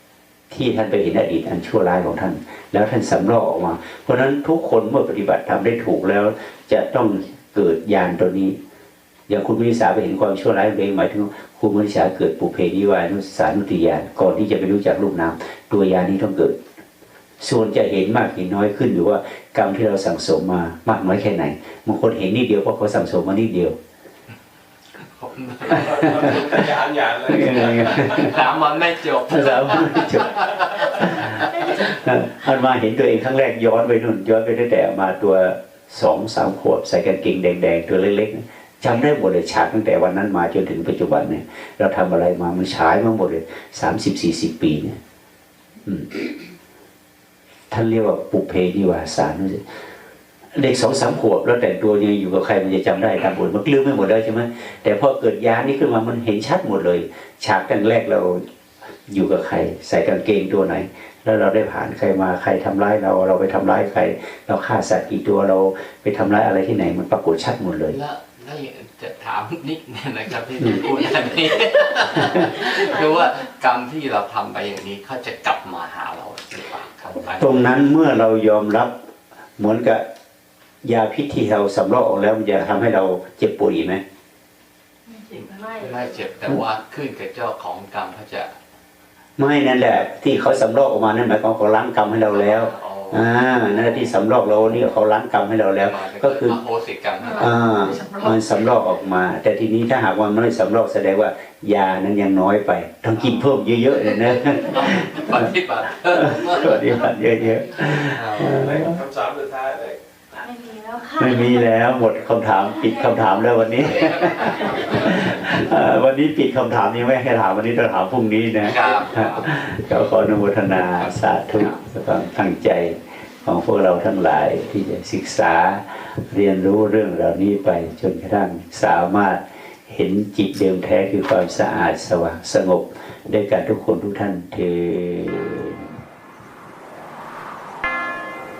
ที่ท่านไปเห็นอดีตอันชั่วร้ายของท่าน แล้วท่านสำรอกออกมา เพราะฉะนั้นทุกคนเมื่อปฏิบัติทำได้ถูกแล้ว จะต้องเกิดญาณตัวนี้ อย่างคุณวิสาไปเห็นความชั่วร้ายของตัวเองหมายถึงคุณวิสาเกิดปุเพนิวานุสานุติญาณก่อนที่จะไปรู้จักรูปนามตัวยานี้ต้องเกิด ส่วนจะเห็นมากเห็นน้อยขึ้นอยู่ว่ากรรมที่เราสั่งสมมามากน้อยแค่ไหนบางคนเห็นนิดเดียวเพราะเขาสั่งสมมานิดเดียวยานยานเลยสามวันไม่จบภาษาไม่จบอันมาเห็นตัวเองครั้งแรกย้อนไปนู่นย้อนไปตั้งแต่มาตัวสองสามขวบใส่กางเกงแดงๆตัวเล็กๆ จำได้หมดเลยฉากตั้งแต่วันนั้นมาจนถึงปัจจุบันเนี่ย เราทำอะไรมามันฉายมาหมดเลยสามสิบสี่สิบปีเนี่ยท่านเรียกว่าปุเพนิวาสานุสเด็กสองสามขวบแล้วแต่งตัวยังอยู่กับใครมันจะจำได้ตามบทมันลืมไม่หมดแล้วใช่ไหมแต่พอเกิดยานี่ขึ้นมามันเห็นชัดหมดเลย ฉากกันแรกเราอยู่กับใคร ใส่กางเกงตัวไหน แล้วเราได้ผ่านใครมาใครทำร้ายเราเราไปทำร้ายใคร เราฆ่าสัตว์กี่ตัวเราไปทำร้ายอะไรที่ไหนมันปรากฏชัดหมดเลย แล้วแล้วจะถามนิดนึงนะครับที่จะพูดอันนี้คือว่ากรรมที่เราทำไปอย่างนี้เขาจะกลับมาหาเราหรือเปล่าครับตรงนั้นเมื่อเรายอมรับเหมือนกับยาพิษที่เราสำรอกออกแล้วมันจะทำให้เราเจ็บปวดอีกไหมไม่ไม่เจ็บแต่ว่าขึ้นกับเจ้าของกรรมเขาจะ ไม่นั่นแหละ ที่เขาสำรอกออกมานั่นหมายความว่าเขาล้างกรรมให้เราแล้ว อ๋ออ่านั่นแหละที่สำรอกเรานี่เขาล้างกรรมให้เราแล้ว ก็คืออโหสิกรรมให้เราอ่ามันสำรอกออกมา แต่ทีนี้ถ้าหากว่ามันไม่สำรอกแสดงว่ายานั้นยังน้อยไป ต้องกินเพิ่มเยอะๆเลยนะปฏิบัติปฏิบัติเยอะคำสามสุดท้ายเลยไม่มีแล้วค่ะๆไม่มีแล้วหมดคำถามปิดคำถามแล้ววันนี้เอ่อ วันนี้ปิดคำถามยังไม่ให้ถามวันนี้ต้องถามพรุ่งนี้นะครับก็ขออนุโมทนาสาธุความตั้งใจของพวกเราทั้งหลายที่จะศึกษาเรียนรู้เรื่องเหล่านี้ไปจนกระทั่งสามารถเห็นจิตเดิมแท้คือความสะอาดสว่างสงบด้วยกันทุกคนทุกท่านเทอ